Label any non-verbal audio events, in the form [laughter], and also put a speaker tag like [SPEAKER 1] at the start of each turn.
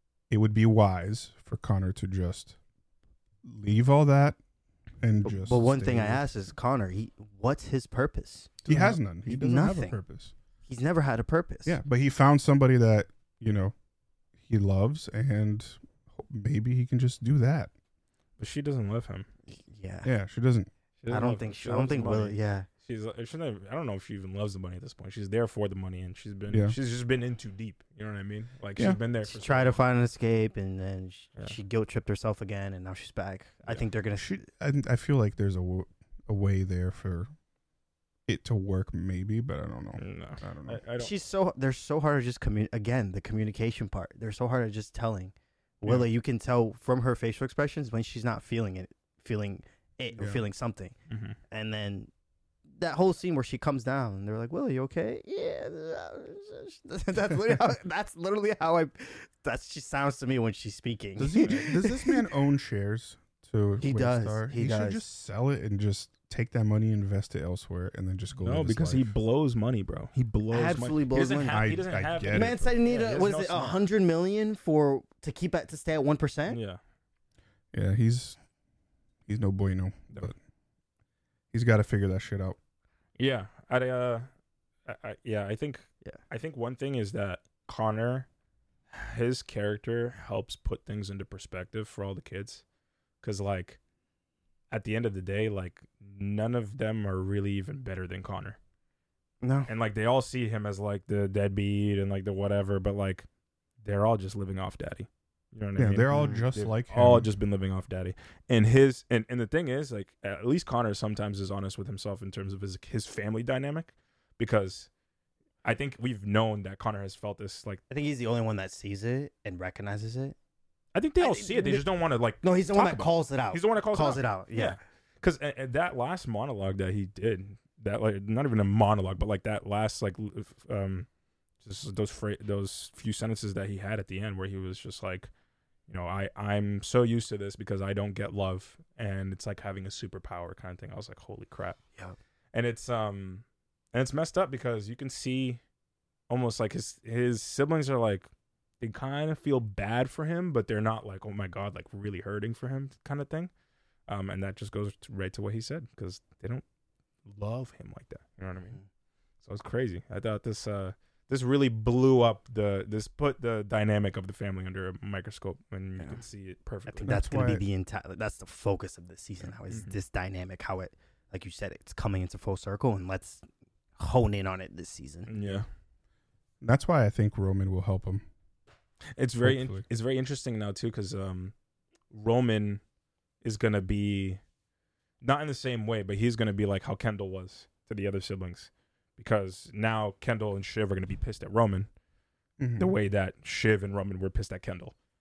[SPEAKER 1] it would be wise for Connor to just leave all that and
[SPEAKER 2] But,
[SPEAKER 1] just.
[SPEAKER 2] but one
[SPEAKER 1] stay
[SPEAKER 2] thing I
[SPEAKER 1] with-
[SPEAKER 2] ask is Connor. He what's his purpose?
[SPEAKER 1] he has none. He doesn't have a purpose.
[SPEAKER 2] He's never had a purpose.
[SPEAKER 1] Yeah, but he found somebody that you know he loves, and maybe he can just do that.
[SPEAKER 3] But she doesn't love him.
[SPEAKER 2] yeah.
[SPEAKER 1] Yeah, she doesn't.
[SPEAKER 3] She
[SPEAKER 2] I
[SPEAKER 3] doesn't
[SPEAKER 2] don't
[SPEAKER 3] love
[SPEAKER 2] think
[SPEAKER 3] him.
[SPEAKER 2] she, I don't think
[SPEAKER 3] the money.
[SPEAKER 2] Will. Yeah.
[SPEAKER 3] She's uh, she's not, I don't know if she even loves the money at this point. She's there for the money, and she's been
[SPEAKER 1] Yeah.
[SPEAKER 3] she's just been in too deep. You know what I mean? Like
[SPEAKER 1] Yeah.
[SPEAKER 3] she's been there. For
[SPEAKER 2] She
[SPEAKER 3] so
[SPEAKER 2] tried to find an escape, and then she,
[SPEAKER 3] Yeah.
[SPEAKER 2] she guilt tripped herself again, and now she's back. I think they're gonna.
[SPEAKER 1] She, I, I feel like there's a, w- a way there for it to work, maybe, but I don't know.
[SPEAKER 3] No,
[SPEAKER 1] I don't know.
[SPEAKER 3] I, I don't.
[SPEAKER 2] She's so they're so hard to just commun. Again, the communication part. They're so hard at just telling. Willa, you can tell from her facial expressions when she's not feeling it, feeling it, or feeling something.
[SPEAKER 3] Mhm.
[SPEAKER 2] And then that whole scene where she comes down, and they're like, "Will, you okay?" Yeah, [laughs] that's literally how, [laughs] that's literally how I. That's she sounds to me when she's speaking.
[SPEAKER 1] Does he? [laughs] does this man own shares to
[SPEAKER 2] He does.
[SPEAKER 1] Waystar?
[SPEAKER 2] He
[SPEAKER 1] should just sell it and just take that money, invest it elsewhere, and then just go.
[SPEAKER 3] No,
[SPEAKER 1] live his
[SPEAKER 3] because he blows money, bro. He blows
[SPEAKER 2] Absolutely
[SPEAKER 3] money.
[SPEAKER 2] blows
[SPEAKER 3] he doesn't
[SPEAKER 2] money.
[SPEAKER 3] Have, he
[SPEAKER 1] I-
[SPEAKER 3] doesn't
[SPEAKER 1] I
[SPEAKER 3] have.
[SPEAKER 1] get
[SPEAKER 3] any-
[SPEAKER 1] it.
[SPEAKER 2] Man said he
[SPEAKER 3] Yeah,
[SPEAKER 2] needed
[SPEAKER 3] he
[SPEAKER 2] was
[SPEAKER 3] no
[SPEAKER 2] it a hundred million for to keep at to stay at one percent?
[SPEAKER 3] Yeah.
[SPEAKER 1] Yeah, he's he's no bueno,
[SPEAKER 3] No.
[SPEAKER 1] but he's got to figure that shit out.
[SPEAKER 3] Yeah, I, uh, I, I, yeah, I think,
[SPEAKER 2] Yeah.
[SPEAKER 3] I think one thing is that Connor, his character helps put things into perspective for all the kids, because like, at the end of the day, like none of them are really even better than Connor,
[SPEAKER 2] No,
[SPEAKER 3] and like they all see him as like the deadbeat and like the whatever, but like they're all just living off daddy. You know what I
[SPEAKER 1] Yeah,
[SPEAKER 3] mean?
[SPEAKER 1] they're all
[SPEAKER 2] Mm,
[SPEAKER 1] just
[SPEAKER 3] They've
[SPEAKER 1] like him.
[SPEAKER 3] all just been living off daddy and his and, and the thing is like at least connor sometimes is honest with himself in terms of his his family dynamic because i think we've known that connor has felt this like
[SPEAKER 2] I think he's the only one that sees it and recognizes it.
[SPEAKER 3] i think they all
[SPEAKER 2] think
[SPEAKER 3] see it they
[SPEAKER 2] the-
[SPEAKER 3] just don't want to like
[SPEAKER 2] No, he's the one that calls it out.
[SPEAKER 3] he's the one that calls,
[SPEAKER 2] calls
[SPEAKER 3] it out
[SPEAKER 2] it out. Yeah.
[SPEAKER 3] because that last monologue that he did that like not even a monologue but like that last like um just those fra- those few sentences that he had at the end where he was just like you know i i'm so used to this because i don't get love and it's like having a superpower kind of thing. I was like holy crap.
[SPEAKER 2] Yeah.
[SPEAKER 3] and it's um and it's messed up because you can see almost like his his siblings are like they kind of feel bad for him but they're not like oh my god like really hurting for him kind of thing. Um and that just goes right to what he said because they don't love him like that you know what i mean? So it's crazy. I thought this uh this really blew up the this put the dynamic of the family under a microscope and you
[SPEAKER 2] Yeah.
[SPEAKER 3] could see it perfectly.
[SPEAKER 2] I think that's,
[SPEAKER 1] That's
[SPEAKER 2] gonna be the entire. That's the focus of this season. How is
[SPEAKER 3] Mhm.
[SPEAKER 2] this dynamic? How it, like you said, it's coming into full circle, and let's hone in on it this season.
[SPEAKER 3] yeah
[SPEAKER 1] That's why I think Roman will help him.
[SPEAKER 3] It's very in- it's very interesting now too because um, Roman is gonna be not in the same way, but he's gonna be like how Kendall was to the other siblings because now Kendall and Shiv are gonna be pissed at Roman the way that Shiv and Roman were pissed at Kendall